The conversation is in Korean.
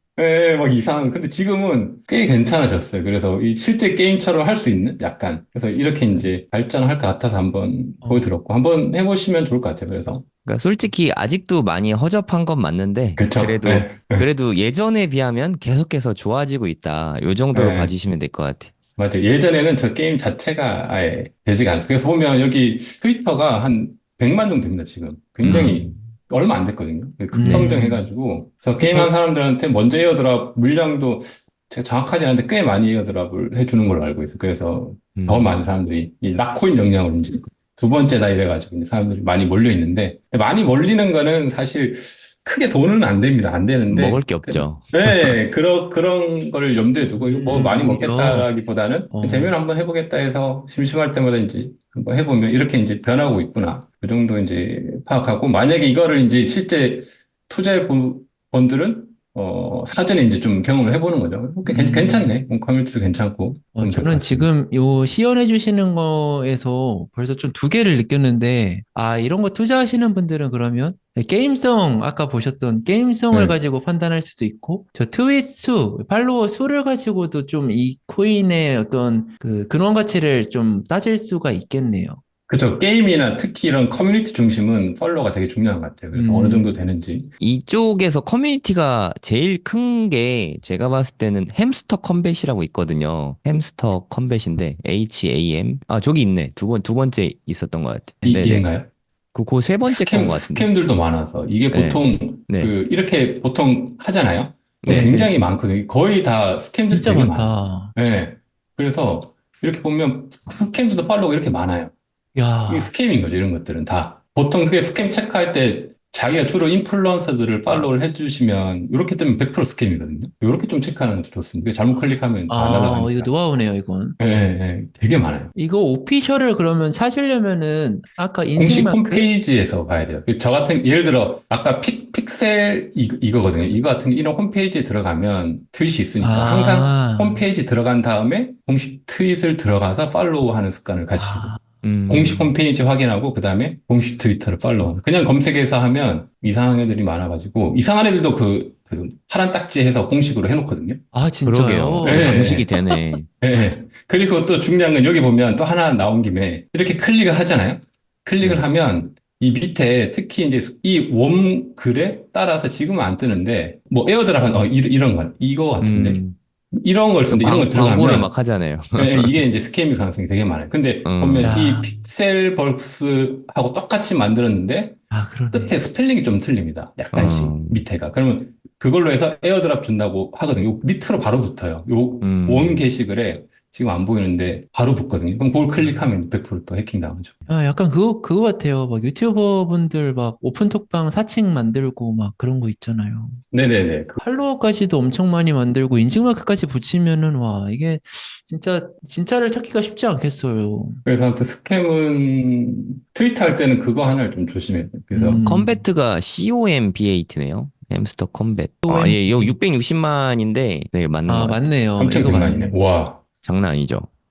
네, 막 이상한. 근데 지금은 꽤 괜찮아졌어요. 그래서 이 실제 게임처럼 할 수 있는 약간. 그래서 이렇게 이제 발전할 것 같아서 한번 어. 보여드렸고 한번 해보시면 좋을 것 같아요. 그래서. 그러니까 솔직히 아직도 많이 허접한 건 맞는데 그쵸. 래도 네. 그래도 예전에 비하면 계속해서 좋아지고 있다. 요 정도로 네. 봐주시면 될 것 같아요. 맞아요. 예전에는 저 게임 자체가 아예 되지가 않았어요. 그래서 보면 여기 트위터가 한 100만 정도 됩니다, 지금. 굉장히 얼마 안 됐거든요. 급성장 해가지고. 그래서 게임한 사람들한테 먼저 에어드랍 물량도 제가 정확하지 않은데 꽤 많이 에어드랍을 해주는 걸로 알고 있어요. 그래서 음. 더 많은 사람들이 이 락코인 영향으로 이제 두 번째다 이래가지고 이제 사람들이 많이 몰려 있는데 많이 몰리는 거는 사실 크게 돈은 안 됩니다. 안 되는데. 먹을 게 없죠. 네, 그런, 그런 걸 염두에 두고, 이거 뭐 음, 많이 오히려. 먹겠다라기보다는 어. 재미로 한번 해보겠다 해서 심심할 때마다 이제 한번 해보면 이렇게 이제 변하고 있구나. 그 정도 이제 파악하고, 만약에 이거를 이제 실제 투자해 본 분들은, 어, 사전에 이제 좀 경험을 해보는 거죠. 꽤 괜- 음. 괜찮네. 음, 커뮤니티도 괜찮고. 어, 저는. 지금 요 시연해 주시는 거에서 벌써 좀 두 개를 느꼈는데, 아, 이런 거 투자하시는 분들은 그러면 게임성, 아까 보셨던 게임성을 네. 가지고 판단할 수도 있고, 저 트윗 수, 팔로워 수를 가지고도 좀 이 코인의 어떤 그 근원 가치를 좀 따질 수가 있겠네요. 그죠. 게임이나 특히 이런 커뮤니티 중심은 팔로워가 되게 중요한 것 같아요. 그래서 음. 어느 정도 되는지. 이쪽에서 커뮤니티가 제일 큰 게 제가 봤을 때는 햄스터 컴뱃이라고 있거든요. 햄스터 컴뱃인데 H-A-M 아 저기 있네 두 번 두 번째 있었던 것 같아. 이, 네네. 이해인가요? 그거 세 번째 스캠, 건것 같은데. 스캠들도 많아서 이게 네. 보통 네. 그 이렇게 보통 하잖아요. 네. 굉장히 많거든요. 거의 다 스캠들이 진짜. 많다. 네. 그래서 이렇게 보면 스캠들도 팔로우가 이렇게 많아요. 야, 이게 스캠인 거죠, 이런 것들은 다. 보통 그게 스캠 체크할 때 자기가 주로 인플루언서들을 팔로우를 해주시면 이렇게 뜨면 100% 스캠이거든요. 이렇게 좀 체크하는 것도 좋습니다. 잘못 클릭하면 다 아, 날아가니까. 이거 노하우네요, 이건. 예, 예, 되게 많아요. 이거 오피셜을 그러면 찾으려면은 아까 공식 인증마크 홈페이지에서 봐야 돼요. 저 같은, 예를 들어, 아까 픽, 픽셀 이, 이거거든요. 이거 같은 이런 홈페이지에 들어가면 트윗이 있으니까 아. 항상 홈페이지 들어간 다음에 공식 트윗을 들어가서 팔로우 하는 습관을 가지고. 아, 음. 공식 홈페이지 확인하고 그 다음에 공식 트위터를 팔로우. 그냥 검색해서 하면 이상한 애들이 많아가지고 이상한 애들도 그, 그 파란 딱지 해서 공식으로 해놓거든요. 아, 진짜요? 네. 방식이 되네. 예, 예. 그리고 또 중요한 건 여기 보면 또 하나 나온 김에 이렇게 클릭을 하잖아요. 클릭을 네. 하면 이 밑에 특히 이제 이 웜 글에 따라서 지금은 안 뜨는데 뭐 에어드랍은 어 이- 이런 거 이거 같은데 음. 이런 걸 쓰는데 이런 걸 들어가면 막 하잖아요. 예, 이게 이제 스캠일 가능성이 되게 많아요. 근데 음. 보면 야. 이 픽셀 벌스하고 똑같이 만들었는데 아. 끝에 스펠링이 좀 틀립니다. 약간씩 음. 밑에가. 그러면 그걸로 해서 에어드랍 준다고 하거든요. 요 밑으로 바로 붙어요. 요 음. 원 게시글에 지금 안 보이는데 바로 붙거든요. 그럼 그걸 클릭하면 100%또 해킹 당하죠. 아, 약간 그거, 그거 같아요. 막 유튜버 분들 막 오픈톡방 사칭 만들고 막 그런 거 있잖아요. 네네네. 그- 팔로워까지도 엄청 많이 만들고 인증마크까지 붙이면은 와, 이게 진짜, 진짜를 찾기가 쉽지 않겠어요. 그래서 아무튼 스캠은 트위터 할 때는 그거 하나를 좀 조심해야 돼요. 그래서 음. 컴배트가 COMBAT네요. 햄스터 컴뱃. 아, 예, 이거 660만인데, 네, 맞는 것 아, 같아요. 맞네요. 이거 3,100만이네. 맞네. 와, 장난 아니죠.